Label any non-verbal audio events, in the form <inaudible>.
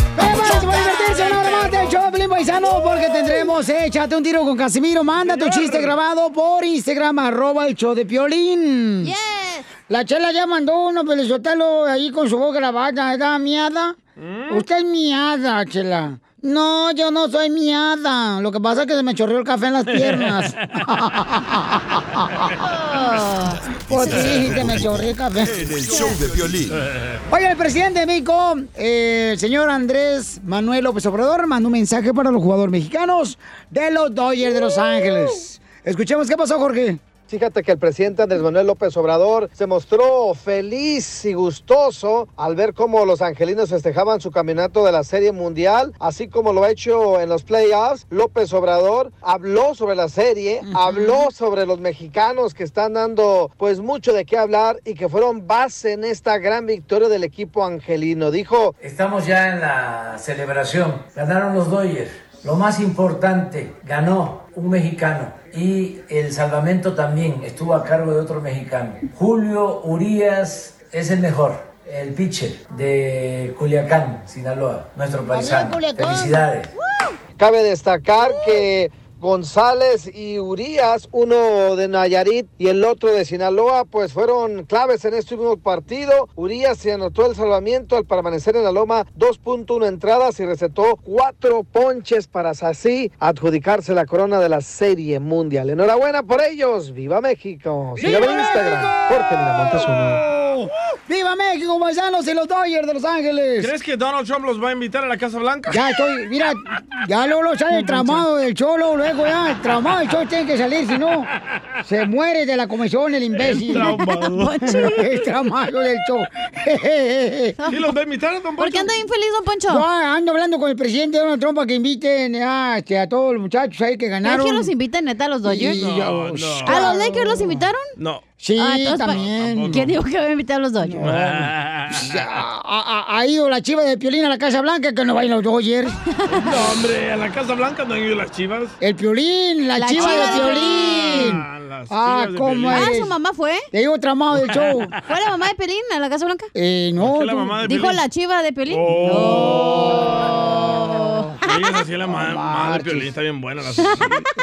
Prepárense para divertirse una hora más del show de Pelín Paisano porque tendremos eh, Échate un tiro con Casimiro. Manda tu chiste grabado por Instagram, arroba el show de Piolín. La chela ya mandó uno, pero Sotelo ahí con su voz grabada. ¿Era ¿eh? miada? Usted es miada, chela. No, yo no soy miada. Lo que pasa es que se me chorreó el café <laughs> en las piernas. pues sí, se me chorreó el café. En el show de <laughs> violín. Oiga, el presidente de México, eh, el señor Andrés Manuel López Obrador, mandó un mensaje para los jugadores mexicanos de los Dodgers de Los Ángeles. Escuchemos qué pasó, Jorge. Fíjate que el presidente Andrés Manuel López Obrador se mostró feliz y gustoso al ver cómo los angelinos festejaban su campeonato de la Serie Mundial, así como lo ha hecho en los playoffs. López Obrador habló sobre la serie, habló sobre los mexicanos que están dando pues mucho de qué hablar y que fueron base en esta gran victoria del equipo angelino. Dijo, Estamos ya en la celebración. Ganaron los Dodgers. Lo más importante, ganó un mexicano. Y el salvamento también estuvo a cargo de otro mexicano. Julio Urias es el mejor, el pitcher de Culiacán, Sinaloa, nuestro paisano. Felicidades. Cabe destacar que González y Urias, uno de Nayarit y el otro de Sinaloa, pues fueron claves en este mismo partido. Urias se anotó el salvamiento al permanecer en la loma 2.1 entradas y recetó cuatro ponches para así adjudicarse la corona de la Serie Mundial. Enhorabuena por ellos. ¡Viva México! Sígame en Instagram. Jorge Miramontes uno. ¡Viva México, paisanos y los Dodgers de Los Ángeles! ¿Crees que Donald Trump los va a invitar a la Casa Blanca? Ya estoy, mira, ya luego lo sale el tramado del cholo, luego ya, el tramado del cholo tiene que salir, si no, se muere de la comisión el imbécil. El traumado. <laughs> El tramado del cholo. ¿Sí los va a invitar, don ¿Por qué anda bien feliz, don Poncho? Yo ah, ando hablando con el presidente Donald Trump para que inviten a, este, a todos los muchachos ahí que ¿Crees ganaron. que los inviten neta a los Dodgers? Y- No, no. ¿A los Lakers los invitaron? No. Sí, Ah, entonces, también. ¿Quién dijo que había invitado a los Dodgers? Ha, ha- ha ido la chiva de Piolín a la Casa Blanca que no va a ir los Dodgers. No, hombre, a la Casa Blanca no han ido las chivas. El Piolín, la, La chiva, chiva de de Piolín. Piolín. las Ah, chivas de cómo Piolín. es. Ah, su mamá fue. Te digo tramado del show. ¿Fue la mamá de Pelín a la Casa Blanca? Eh, no. la tú- mamá de Dijo Piolín. la chiva de Pelín. Sí, así la ma- madre de Piolín está bien buena. la- <laughs>